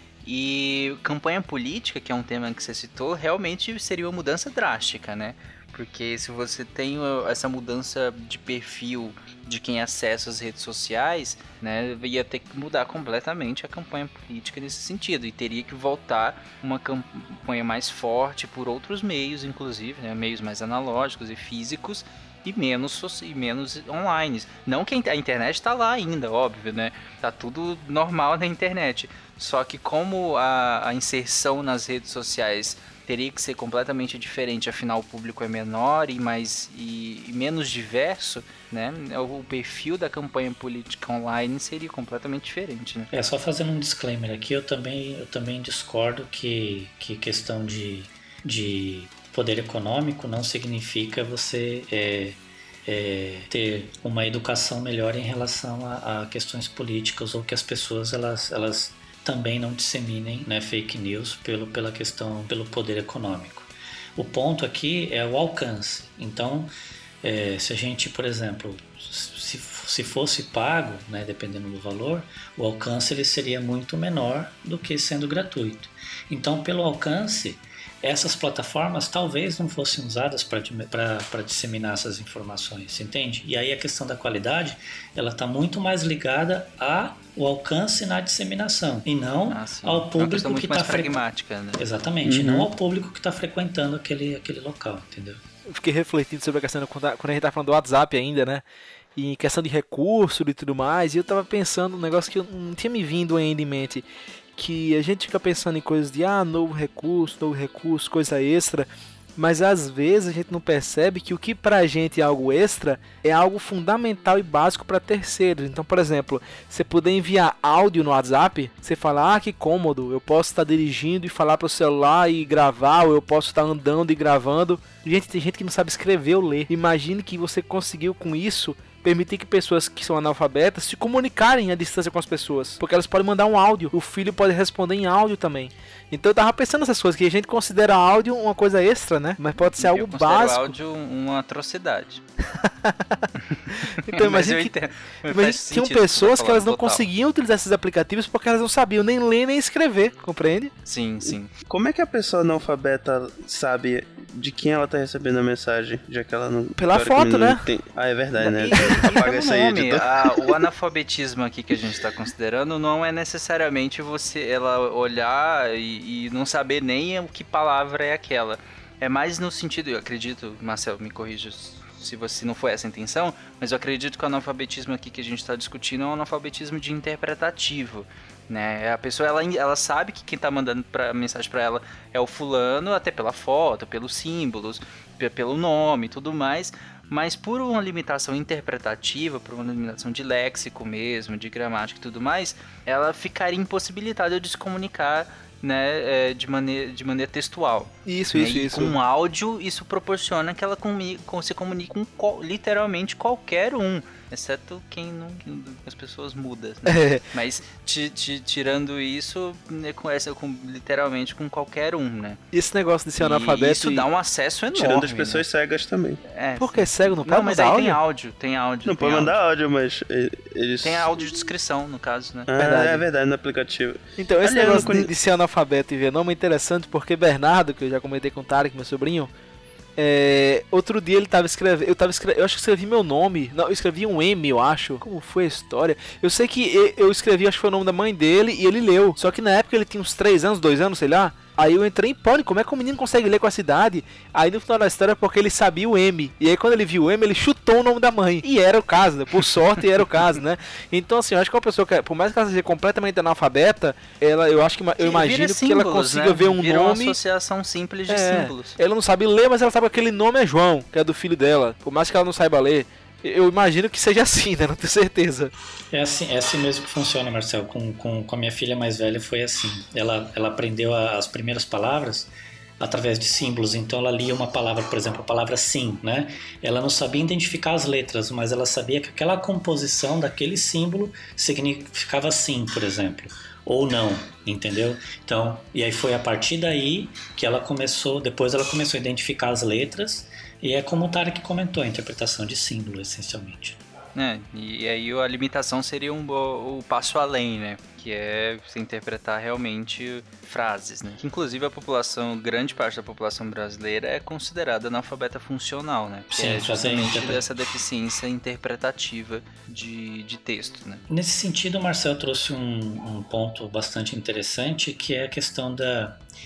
E campanha política, que é um tema que você citou, realmente seria uma mudança drástica, né? Porque se você tem essa mudança de perfil de quem acessa as redes sociais, né, ia ter que mudar completamente a campanha política nesse sentido e teria que voltar uma campanha mais forte por outros meios, inclusive, né, meios mais analógicos e físicos e menos e menos online. Não que a internet está lá ainda, óbvio, né? Tá tudo normal na internet. Só que como a, a inserção nas redes sociais teria que ser completamente diferente, afinal o público é menor e mais e, e, menos diverso, né? O perfil da campanha política online seria completamente diferente, né? É só fazendo um disclaimer aqui, eu também eu também discordo que que questão de de poder econômico não significa você é, é, ter uma educação melhor em relação a, a, questões políticas ou que as pessoas elas, elas também não disseminem né, fake news pelo, pela questão, pelo poder econômico. O ponto aqui é o alcance. Então, é, se a gente, por exemplo, se, se fosse pago, né, dependendo do valor, o alcance ele seria muito menor do que sendo gratuito. Então, pelo alcance, essas plataformas talvez não fossem usadas para disseminar essas informações, entende? E aí a questão da qualidade, ela está muito mais ligada ao alcance na disseminação e não Ah, ao É uma público questão muito que está fre... pragmática, né? Exatamente, Uhum. não ao público que está frequentando aquele, aquele local, entendeu? Eu fiquei refletindo sobre a questão quando a quando a gente tá falando do WhatsApp ainda, né? Em questão de recurso e tudo mais, e eu tava pensando um negócio que eu não tinha me vindo ainda em mente. Que a gente fica pensando em coisas de ah, novo recurso, novo recurso, coisa extra. Mas às vezes a gente não percebe que o que pra gente é algo extra é algo fundamental e básico para terceiros. Então, por exemplo, você poder enviar áudio no WhatsApp, você fala, ah, que cômodo, eu posso estar dirigindo e falar pro celular e gravar, ou eu posso estar andando e gravando. Gente, tem gente que não sabe escrever ou ler. Imagine que você conseguiu com isso permitir que pessoas que são analfabetas se comunicarem à distância com as pessoas, porque elas podem mandar um áudio, o filho pode responder em áudio também. Então eu tava pensando nessas coisas que a gente considera áudio uma coisa extra, né? Mas pode ser algo eu considero básico. áudio uma atrocidade. Então Mas imagina que Mas faz tinham que você pessoas tá que elas não total. conseguiam utilizar esses aplicativos porque elas não sabiam nem ler nem escrever, compreende? Sim, sim. Como é que a pessoa analfabeta sabe de quem ela tá recebendo a mensagem? Já que ela não. Pela foto, não né? tem- Ah, é verdade, né? Apaga isso aí, editor. o analfabetismo aqui que a gente está considerando não é necessariamente você ela olhar e, e não saber nem o que palavra é aquela. É mais no sentido, eu acredito, Marcel, me corrija se você não foi essa a intenção, mas eu acredito que o analfabetismo aqui que a gente está discutindo é um analfabetismo de interpretativo. Né? A pessoa ela, ela sabe que quem está mandando pra, mensagem para ela é o fulano, até pela foto, pelos símbolos, pe- pelo nome e tudo mais, mas por uma limitação interpretativa, por uma limitação de léxico mesmo, de gramática e tudo mais, ela ficaria impossibilitada de se comunicar né, é, de, maneira, de maneira textual. Isso, né? isso, E isso. com áudio, isso proporciona que ela comi, com, se comunique com qual- literalmente qualquer um, exceto quem não, quem- as pessoas mudas. Né? É, Mas ti- ti- tirando isso, né, com essa, com, literalmente com qualquer um, né? esse negócio de ser E analfabeto. isso e- dá um acesso enorme. Tirando as pessoas cegas também. Né? É, Porque cego não pode não, mas mandar aí áudio? tem áudio, tem áudio. Não tem pode mandar áudio. áudio, mas eles. Tem áudio de descrição, no caso, né? Ah, Verdade. é verdade, no aplicativo. Então, esse Aliás, negócio eu de, de ser analfabeto e ver nome é interessante porque Bernardo, que eu já comentei com o Tarek, meu sobrinho, é, outro dia ele tava escrevendo. Eu tava escre- Eu acho que escrevi meu nome. Não, eu escrevi um M, eu acho. Como foi a história? Eu sei que eu escrevi, acho que foi o nome da mãe dele e ele leu. Só que na época ele tinha uns 3 anos, 2 anos, sei lá. Aí eu entrei em pânico, como é que o menino consegue ler com essa idade? Aí no final da história é porque ele sabia o M. E aí quando ele viu o M, ele chutou o nome da mãe. E era o caso, né? Por sorte era o caso, né? Então assim, eu acho que uma pessoa que, por mais que ela seja completamente analfabeta, ela, eu acho que eu imagino que ela símbolos, consiga né? ver um Vira nome. uma associação simples de É, símbolos. ela não sabe ler, mas ela sabe que aquele nome é João, que é do filho dela. Por mais que ela não saiba ler. Eu imagino que seja assim, né? Não tenho certeza. É assim, é assim mesmo que funciona, Marcel. Com, com, com a minha filha mais velha foi assim. Ela, ela aprendeu a- as primeiras palavras através de símbolos. Então ela lia uma palavra, por exemplo, a palavra sim, né? Ela não sabia identificar as letras, mas ela sabia que aquela composição daquele símbolo significava sim, por exemplo. Ou não, entendeu? Então, e aí foi a partir daí que ela começou, depois ela começou a identificar as letras, e é como o Tarek comentou, a interpretação de símbolo, essencialmente. né? E aí a limitação seria um, o, passo além, né? Que é você interpretar realmente frases, né? Que inclusive a população, grande parte da população brasileira é considerada analfabeta funcional, né? Que Sim, é justamente dessa deficiência interpretativa de, de texto, né? Nesse sentido, o Marcel trouxe um, um ponto bastante interessante, que é a questão da,